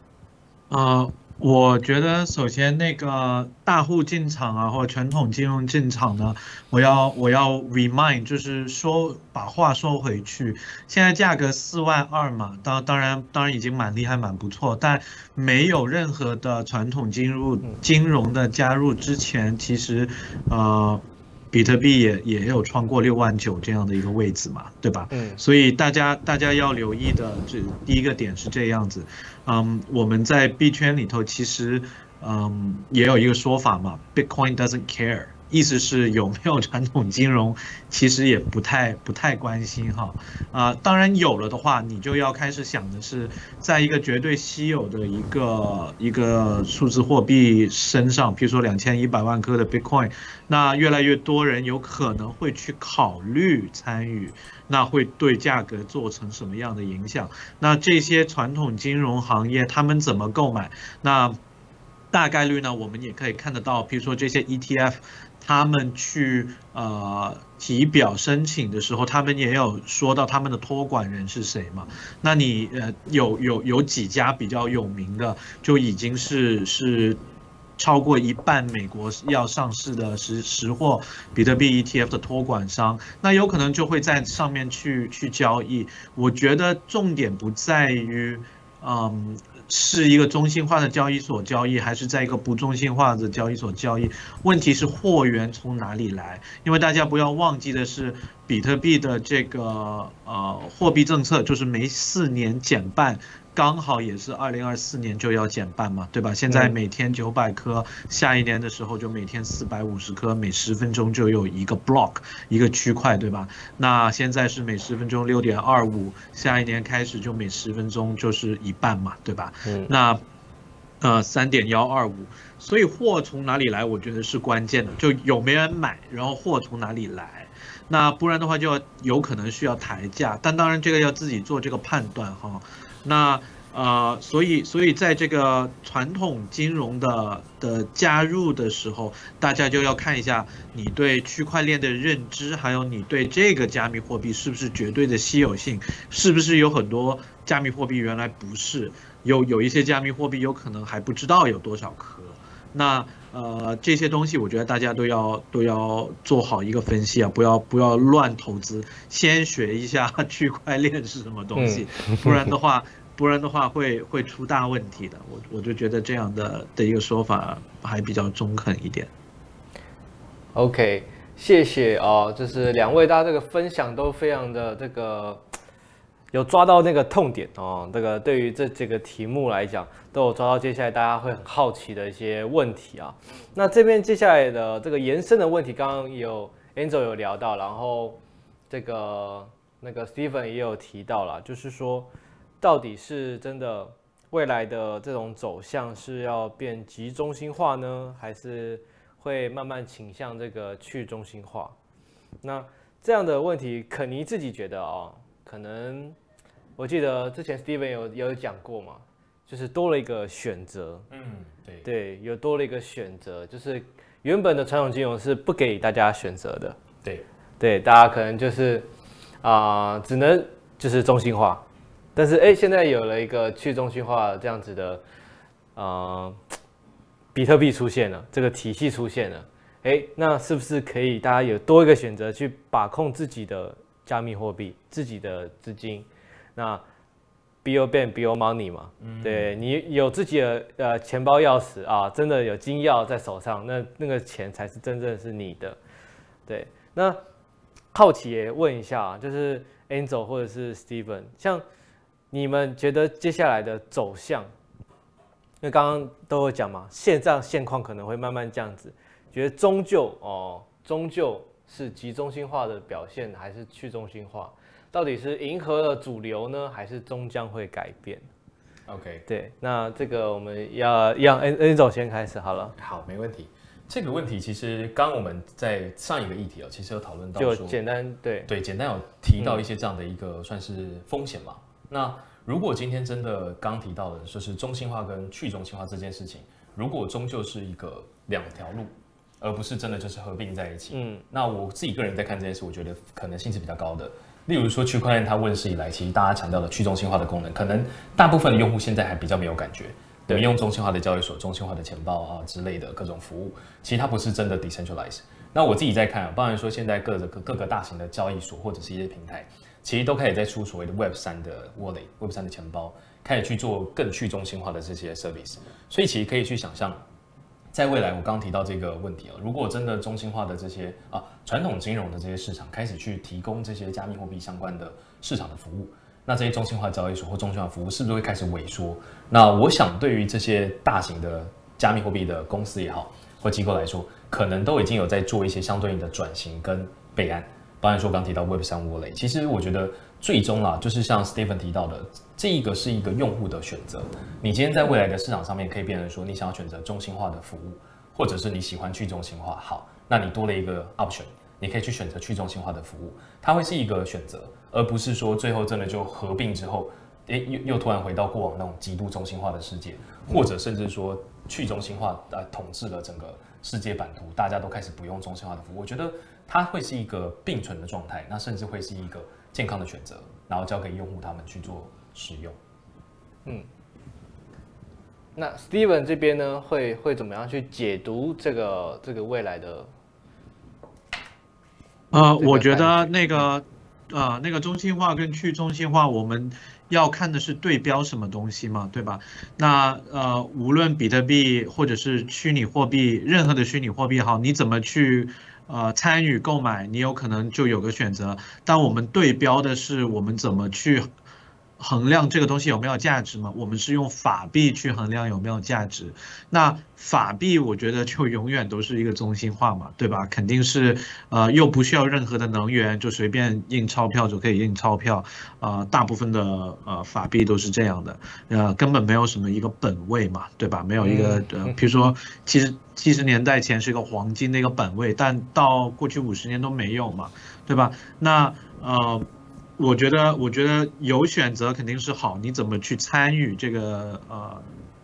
啊、uh。我觉得首先那个大户进场啊，或者传统金融进场呢，我要我要 remind，就是说把话说回去，现在价格四万二嘛，当当然当然已经蛮厉害蛮不错，但没有任何的传统金融金融的加入之前，其实呃。比特币也也有创过六万九这样的一个位置嘛，对吧？嗯，所以大家大家要留意的这第一个点是这样子，嗯，我们在币圈里头其实嗯也有一个说法嘛，Bitcoin doesn't care。意思是有没有传统金融，其实也不太不太关心哈，啊，当然有了的话，你就要开始想的是，在一个绝对稀有的一个一个数字货币身上，比如说两千一百万颗的 Bitcoin，那越来越多人有可能会去考虑参与，那会对价格做成什么样的影响？那这些传统金融行业他们怎么购买？那大概率呢，我们也可以看得到，比如说这些 ETF。他们去呃提表申请的时候，他们也有说到他们的托管人是谁嘛？那你呃有有有几家比较有名的，就已经是是超过一半美国要上市的实实货比特币 ETF 的托管商，那有可能就会在上面去去交易。我觉得重点不在于嗯。是一个中心化的交易所交易，还是在一个不中心化的交易所交易？问题是货源从哪里来？因为大家不要忘记的是，比特币的这个呃货币政策就是每四年减半。刚好也是二零二四年就要减半嘛，对吧？现在每天九百颗，下一年的时候就每天四百五十颗，每十分钟就有一个 block 一个区块，对吧？那现在是每十分钟六点二五，下一年开始就每十分钟就是一半嘛，对吧？嗯。那呃三点幺二五，所以货从哪里来？我觉得是关键的，就有没人买，然后货从哪里来？那不然的话就要有可能需要抬价，但当然这个要自己做这个判断哈。那呃，所以所以在这个传统金融的的加入的时候，大家就要看一下你对区块链的认知，还有你对这个加密货币是不是绝对的稀有性，是不是有很多加密货币原来不是，有有一些加密货币有可能还不知道有多少颗。那呃这些东西，我觉得大家都要都要做好一个分析啊，不要不要乱投资，先学一下区块链是什么东西，不然的话。不然的话会会出大问题的，我我就觉得这样的的一个说法还比较中肯一点。OK，谢谢哦，就是两位大家这个分享都非常的这个有抓到那个痛点哦，这个对于这几个题目来讲都有抓到接下来大家会很好奇的一些问题啊。那这边接下来的这个延伸的问题，刚刚有 Angel 有聊到，然后这个那个 Stephen 也有提到了，就是说。到底是真的未来的这种走向是要变集中心化呢，还是会慢慢倾向这个去中心化？那这样的问题，肯尼自己觉得哦，可能我记得之前 Steven 有有讲过嘛，就是多了一个选择。嗯，对对，有多了一个选择，就是原本的传统金融是不给大家选择的。对对，大家可能就是啊、呃，只能就是中心化。但是哎，现在有了一个去中心化这样子的，呃，比特币出现了，这个体系出现了，哎，那是不是可以大家有多一个选择去把控自己的加密货币、自己的资金？那 Be your bank, be your money 嘛，嗯、对你有自己的呃钱包钥匙啊，真的有金钥在手上，那那个钱才是真正是你的。对，那好奇也问一下，就是 Angel 或者是 Stephen，像。你们觉得接下来的走向因为刚刚都有讲嘛，现在现况可能会慢慢这样子，觉得终究哦，终究是集中性化的表现还是去中心化？到底是迎合了主流呢，还是终将会改变？OK，对，那这个我们要让 N N 总先开始好了。好，没问题。这个问题其实刚我们在上一个议题哦，其实有讨论到说，就简单对对，简单有提到一些这样的一个算是风险嘛。嗯、那如果今天真的刚提到的就是中心化跟去中心化这件事情，如果终究是一个两条路，而不是真的就是合并在一起，嗯，那我自己个人在看这件事，我觉得可能性是比较高的。例如说区块链它问世以来，其实大家强调的去中心化的功能，可能大部分的用户现在还比较没有感觉。我们用中心化的交易所、中心化的钱包啊之类的各种服务，其实它不是真的 decentralized。那我自己在看啊，包含说现在各个各个大型的交易所或者是一些平台，其实都开始在出所谓的 Web 三的 wallet、Web 三的钱包，开始去做更去中心化的这些 service。所以其实可以去想象，在未来我刚提到这个问题啊，如果真的中心化的这些啊传统金融的这些市场开始去提供这些加密货币相关的市场的服务。那这些中心化交易所或中心化服务是不是会开始萎缩？那我想，对于这些大型的加密货币的公司也好，或机构来说，可能都已经有在做一些相对应的转型跟备案。包含说刚提到 Web 三 Wallet，其实我觉得最终啦，就是像 Stephen 提到的，这一个是一个用户的选择。你今天在未来的市场上面可以变成说，你想要选择中心化的服务，或者是你喜欢去中心化，好，那你多了一个 option。你可以去选择去中心化的服务，它会是一个选择，而不是说最后真的就合并之后，诶又又突然回到过往那种极度中心化的世界，或者甚至说去中心化呃统治了整个世界版图，大家都开始不用中心化的服务。我觉得它会是一个并存的状态，那甚至会是一个健康的选择，然后交给用户他们去做使用。嗯，那 Steven 这边呢，会会怎么样去解读这个这个未来的？呃，我觉得那个，呃，那个中心化跟去中心化，我们要看的是对标什么东西嘛，对吧？那呃，无论比特币或者是虚拟货币，任何的虚拟货币好，你怎么去呃参与购买，你有可能就有个选择。但我们对标的是我们怎么去。衡量这个东西有没有价值嘛？我们是用法币去衡量有没有价值。那法币我觉得就永远都是一个中心化嘛，对吧？肯定是呃又不需要任何的能源，就随便印钞票就可以印钞票。呃，大部分的呃法币都是这样的，呃，根本没有什么一个本位嘛，对吧？没有一个呃，比如说七十七十年代前是一个黄金的一个本位，但到过去五十年都没有嘛，对吧？那呃。我觉得，我觉得有选择肯定是好。你怎么去参与这个呃